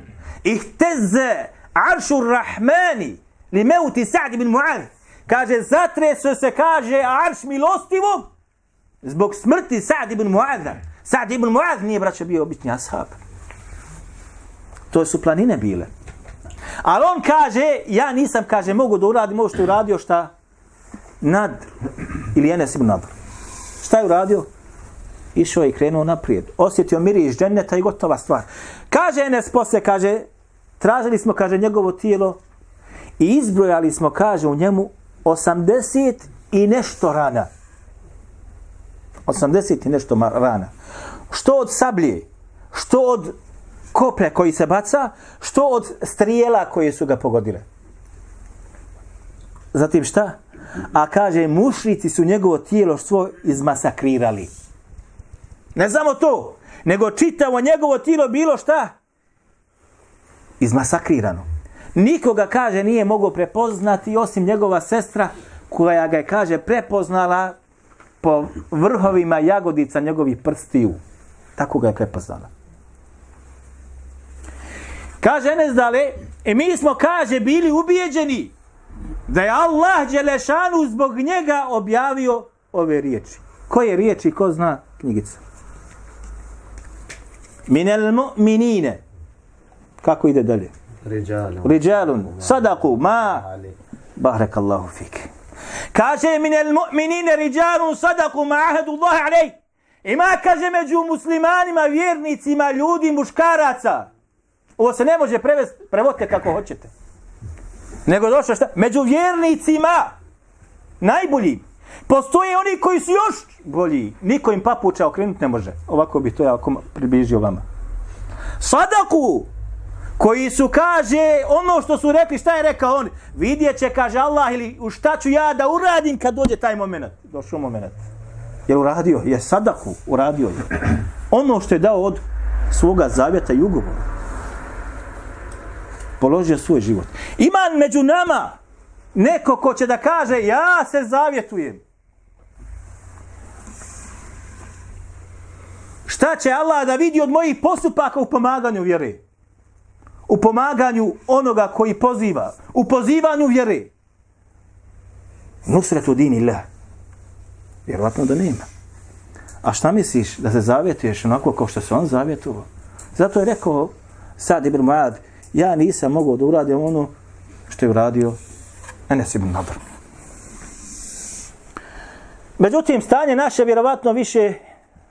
اهتز عرش الرحمن لموت سعد بن معاذ. كاجي زاتريو سي كاجي عرش ميلوستي زبوك سمرتي سعد بن معاذ. سعد بن معاذ نيبرا شبيه وبيتني أصحاب. To su planine bile. Ali on kaže, ja nisam, kaže, mogu da uradim ovo što je uradio, šta? Nad. Ili Enes ibn Nadr. Šta je uradio? Išao je i krenuo naprijed. Osjetio miris dženneta i gotova stvar. Kaže Enes posle, kaže, tražili smo, kaže, njegovo tijelo i izbrojali smo, kaže, u njemu 80 i nešto rana. 80 i nešto rana. Što od sablje, što od koplja koji se baca, što od strijela koje su ga pogodile. Zatim šta? A kaže, mušrici su njegovo tijelo svo izmasakrirali. Ne samo to, nego čitavo njegovo tijelo bilo šta? Izmasakrirano. Nikoga, kaže, nije mogao prepoznati osim njegova sestra koja ga je, kaže, prepoznala po vrhovima jagodica njegovih prstiju. Tako ga je prepoznala. Kaže Enes dale, i mi smo, kaže, bili ubijeđeni da je Allah Đelešanu zbog njega objavio ove riječi. Koje riječi, ko zna knjigica? Minel mu'minine. Kako ide dalje? Rijalun. Rijalun, sadaku, ma, barakallahu fik. Kaže min el mu'minine rijalun sadaku ma ahadu Allah alej. Ima, kaže, među muslimanima, vjernicima, ljudi, muškaraca. Ovo se ne može prevesti, prevodite kako hoćete. Nego došlo šta? Među vjernicima, najbolji. Postoje oni koji su još bolji. Niko im papuča okrenuti ne može. Ovako bi to ja približio vama. Sadaku, koji su, kaže, ono što su rekli, šta je rekao on? Vidjet će, kaže Allah, ili u šta ću ja da uradim kad dođe taj moment. Došao moment. Je uradio? Je sadaku, uradio je. Ono što je dao od svoga zavjeta i ugovora. Položio svoj život. Ima među nama neko ko će da kaže, ja se zavjetujem. Šta će Allah da vidi od mojih postupaka u pomaganju vjere? U pomaganju onoga koji poziva. U pozivanju vjere. Nusretu din illah. Vjerovatno da nema. A šta misliš da se zavjetuješ onako kao što se on zavjetuo? Zato je rekao Sad ibn Muad, ja nisam mogao da uradim ono što je uradio Enes ibn Nadr. Međutim, stanje naše vjerovatno više